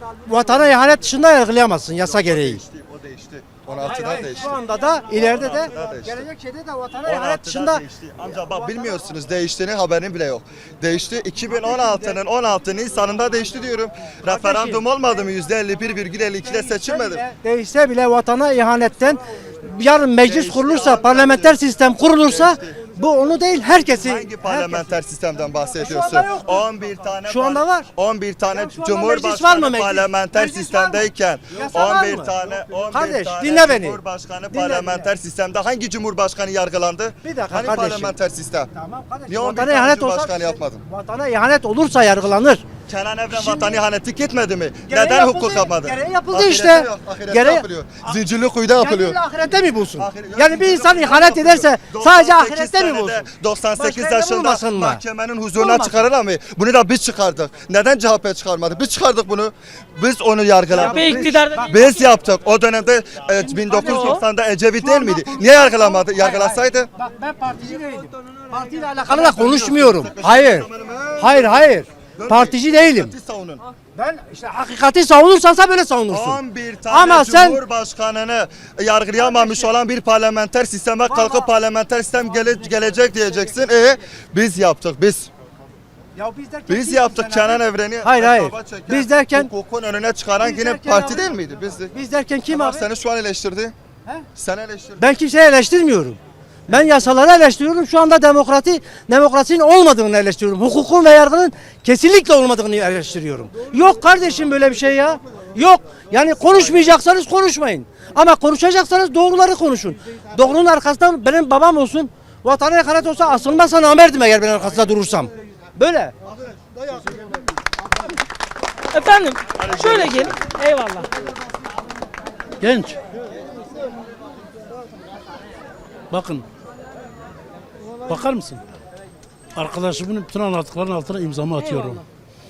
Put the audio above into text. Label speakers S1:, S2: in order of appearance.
S1: Vatana ihanet dışında yargılayamazsın yasa gereği.
S2: Değişti, o değişti. 16'da değişti.
S1: Şu anda da ileride de gelecek şeyde de vatana ihanet
S2: 16'da
S1: dışında
S2: değişti. Amca bak bilmiyorsunuz değiştiğini haberin bile yok. Değişti 2016'nın 16 Nisan'ında değişti diyorum. Referandum olmadı mı %51,52'de seçilmedi.
S1: bile, değişse bile vatana ihanetten yarın meclis kurulursa, parlamenter sistem kurulursa
S2: Değişti.
S1: Bu onu değil herkesi
S2: Hangi parlamenter sistemden bahsediyorsun?
S1: Şu anda yoktu.
S2: 11 tane
S1: Şu anda var.
S2: 11 tane
S1: Ya şu anda meclis var
S2: Cumhurbaşkanı
S1: mı meclis?
S2: parlamenter
S1: Meclis var mı?
S2: sistemdeyken
S1: Yasa var
S2: 11
S1: mı?
S2: tane 11
S1: Kardeş,
S2: tane
S1: dinle beni.
S2: Cumhurbaşkanı
S1: Dinle,
S2: parlamenter sistemde hangi Cumhurbaşkanı yargılandı?
S1: Bir dakika
S2: hani
S1: kardeşim.
S2: parlamenter sistem?
S1: Tamam kardeşim.
S2: Niye 11
S1: vatana
S2: tane
S1: ihanet
S2: Cumhurbaşkanı
S1: olsa
S2: yapmadın?
S1: vatana ihanet olursa yargılanır.
S2: Kenan Evren
S1: Şimdi-
S2: vatan ihanetlik etmedi mi? Neden
S1: yapıldı,
S2: hukuk yapmadı?
S1: gereği yapıldı
S2: Ahirette
S1: işte.
S2: Yok, ahirette
S1: Gereği-
S2: yapılıyor. Zincirli kuyuda yapılıyor.
S1: Kendini ahirette mi bulsun?
S2: Ahire- yok,
S1: Yani bir insan ihanet ederse sadece
S2: 98
S1: ahirette mi bulsun?
S2: 98
S1: Başka
S2: yaşında mahkemenin huzuruna
S1: Bulmasın.
S2: çıkarırlar mı? Bunu da biz çıkardık. Neden CHP çıkarmadı? Biz çıkardık bunu. Biz onu yargıladık.
S3: CHP iktidarda değil.
S2: Biz yaptık. O dönemde e, 1990'da Ecevit değil miydi? Niye yargılamadı? Yargılasaydı.
S1: Bak ben partici değilim. Partiyle alakalı da konuşmuyorum. Hayır. Hayır hayır. Partici değilim.
S2: Savunun.
S1: Ben işte hakikati savunursansa böyle savunursun.
S2: 11 tane
S1: Ama sen
S2: Cumhurbaşkanını yargılayamamış olan bir parlamenter sisteme kalkıp parlamenter sistem gele- gelecek diyeceksin. E biz yaptık biz.
S1: ya biz derken
S2: Biz yaptık Kenan? Evren'i.
S1: Hayır, hayır.
S2: çeken,
S1: Biz derken-
S2: hukukun önüne çıkaran
S1: Biz
S2: yine parti
S1: abi-
S2: değil miydi? Bizdi.
S1: Biz derken kim
S2: Ama
S1: abi?
S2: seni şu an eleştirdi.
S1: He?
S2: Sen eleştirdin.
S1: Ben kimseyi eleştirmiyorum. Ben yasaları eleştiriyorum. Şu anda demokrati demokrasinin olmadığını eleştiriyorum. Hukukun ve yargının kesinlikle olmadığını eleştiriyorum. Yok kardeşim böyle bir şey ya. Yok. Yani konuşmayacaksanız konuşmayın. Ama konuşacaksanız doğruları konuşun. Doğrunun arkasından benim babam olsun. Vatana hakaret olsa asılmazsa namerdim eğer ben arkasında durursam. Böyle.
S3: Efendim şöyle gelin. Eyvallah.
S1: Genç.
S4: Bakın. Bakar mısın? Arkadaşımın bütün anlattıklarının altına imzamı atıyorum.
S3: Eyvallah.